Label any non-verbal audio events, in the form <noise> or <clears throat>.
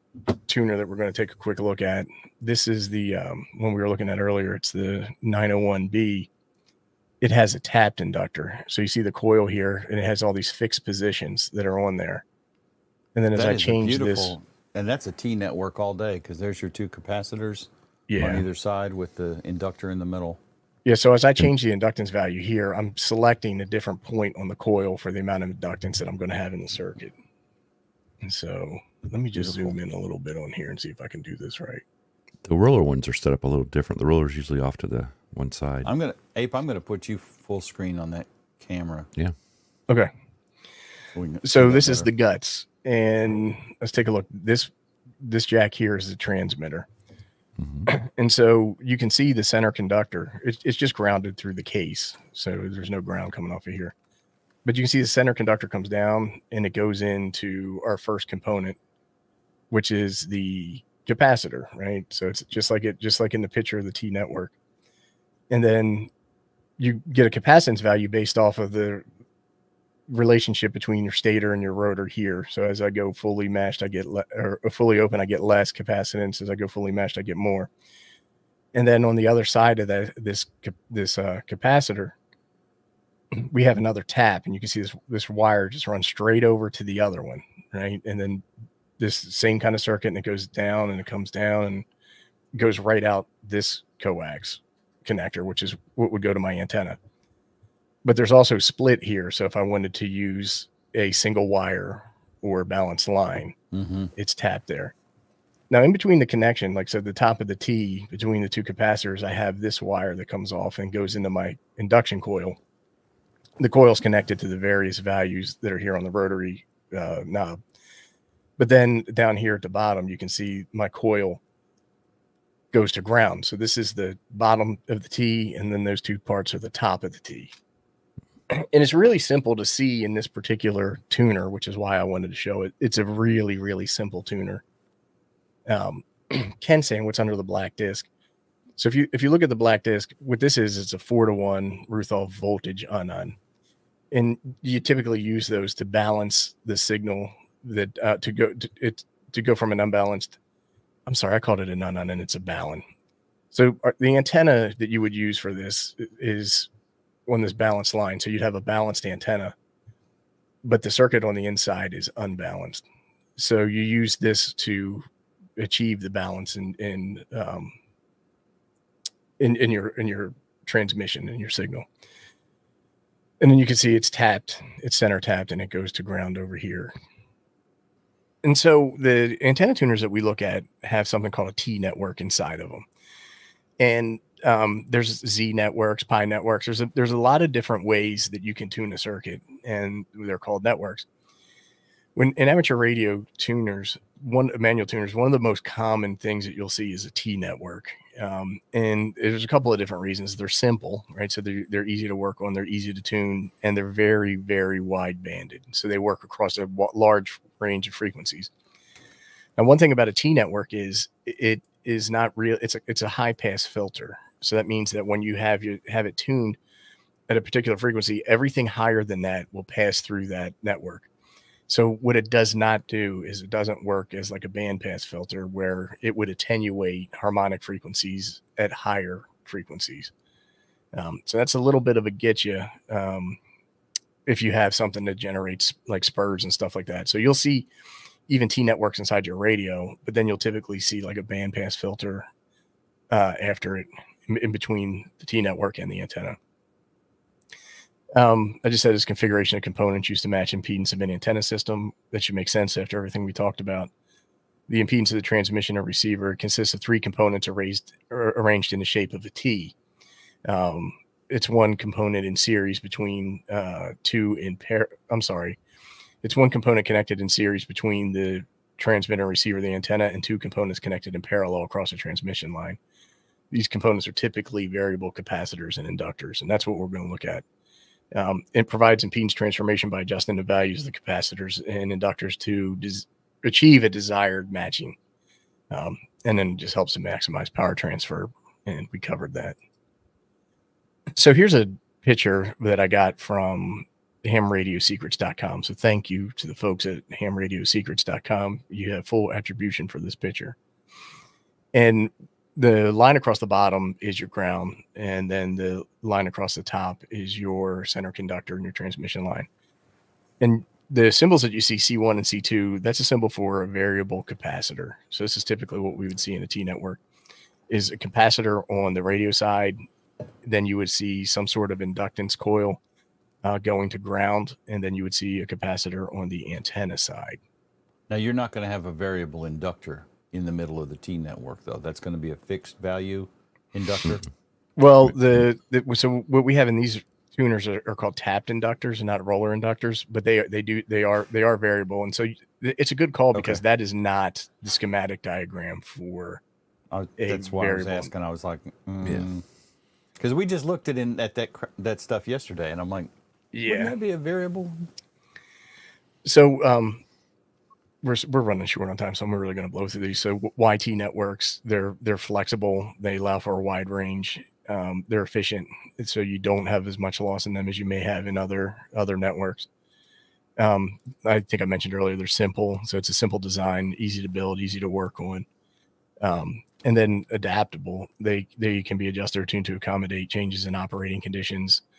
tuner that we're going to take a quick look at, this is the um, one we were looking at earlier. It's the 901B. It has a tapped inductor. So you see the coil here, and it has all these fixed positions that are on there. And then as That I change this, and that's a T network all day because there's your two capacitors yeah, on either side with the inductor in the middle. yeah. So as I change the inductance value here, I'm selecting a different point on the coil for the amount of inductance that I'm going to have in the circuit. And so let me just Beautiful. zoom in a little bit on here and see if I can do this right. The roller ones are set up a little different. The roller's usually off to the one side. I'm gonna Ape. I'm gonna put you full screen on that camera. yeah. Okay. so we can so see that this is the guts and let's take a look this this jack here is the transmitter Mhm. <clears throat> and so you can see the center conductor it's, it's just grounded through the case so there's no ground coming off of here but you can see the center conductor comes down and it goes into our first component which is the capacitor right so it's just like it just like in the picture of the t network and then you get a capacitance value based off of the relationship between your stator and your rotor here. So as I go fully meshed, I get le- or fully open, I get less capacitance. As I go fully meshed, I get more. And then on the other side of that, this this uh, capacitor, <clears throat> we have another tap, and you can see this this wire just runs straight over to the other one, right? And then this same kind of circuit, and it goes down and it comes down and goes right out this coax connector, which is what would go to my antenna but there's also split here. So if I wanted to use a single wire or balanced line, Mhm. it's tapped there. Now, in between the connection, like I said, the top of the T between the two capacitors, I have this wire that comes off and goes into my induction coil. The coil is connected to the various values that are here on the rotary uh, knob. But then down here at the bottom, you can see my coil goes to ground. So this is the bottom of the T, and then those two parts are the top of the T <clears throat> and it's really simple to see in this particular tuner, which is why I wanted to show it. It's a really, really simple tuner. Um, <clears throat> Ken saying what's under the black disc. So if you if you look at the black disc, what this is, it's a four to one Ruthroff voltage unknown, and you typically use those to balance the signal that uh, to go to, it to go from an unbalanced. I'm sorry, I called it an unknown, and it's a balun. So the antenna that you would use for this is on this balanced line. So you'd have a balanced antenna, but the circuit on the inside is unbalanced. So you use this to achieve the balance in in um, in, in your in your transmission in your signal. And then you can see it's tapped, it's center tapped, and it goes to ground over here. And so the antenna tuners that we look at have something called a T network inside of them. And um, there's Z networks, Pi networks. There's a there's a lot of different ways that you can tune a circuit, and they're called networks. When in amateur radio tuners, one manual tuners, one of the most common things that you'll see is a T network, um, and there's a couple of different reasons. They're simple, right? So they're they're easy to work on, they're easy to tune, and they're very very wide banded. So they work across a large range of frequencies. Now, one thing about a T network is it is not real. It's a it's a high pass filter. So that means that when you have your have it tuned at a particular frequency, everything higher than that will pass through that network. So what it does not do is it doesn't work as like a bandpass filter where it would attenuate harmonic frequencies at higher frequencies. Um, so that's a little bit of a get you um, if you have something that generates like spurs and stuff like that. So you'll see even T networks inside your radio, but then you'll typically see like a bandpass filter uh, after it in between the T network and the antenna. Um, I just said this configuration of components used to match impedance of an antenna system. That should make sense after everything we talked about. The impedance of the transmission and receiver consists of three components arranged, arranged in the shape of a T. Um, it's one component in series between uh, two in pair. I'm sorry, it's one component connected in series between the transmitter and receiver the antenna, and two components connected in parallel across a transmission line. These components are typically variable capacitors and inductors, and that's what we're going to look at. Um, it provides impedance transformation by adjusting the values of the capacitors and inductors to achieve a desired matching. Um, and then just helps to maximize power transfer. And we covered that. So here's a picture that I got from hamradiosecrets.com. So thank you to the folks at hamradiosecrets.com. You have full attribution for this picture. And the line across the bottom is your ground, and then the line across the top is your center conductor and your transmission line. And the symbols that you see C1 and C2, that's a symbol for a variable capacitor. So this is typically what we would see in a T network is a capacitor on the radio side. Then you would see some sort of inductance coil uh, going to ground, and then you would see a capacitor on the antenna side. Now you're not going to have a variable inductor in the middle of the T network, though. That's going to be a fixed value inductor. <laughs> Well, the, the so what we have in these tuners are, are called tapped inductors and not roller inductors, but they they do they are they are variable, and so it's a good call because Okay. that is not the schematic diagram for. A that's why I was asking. I was like, because we just looked at in at that that stuff yesterday, and I'm like, wouldn't that be a variable? So um, we're we're running short on time, so I'm really going to blow through these. So YT networks, they're they're flexible. They allow for a wide range. Um, they're efficient, so you don't have as much loss in them as you may have in other other networks. Um, I think I mentioned earlier they're simple, so it's a simple design, easy to build, easy to work on, um, and then adaptable. They they can be adjusted or tuned to accommodate changes in operating conditions,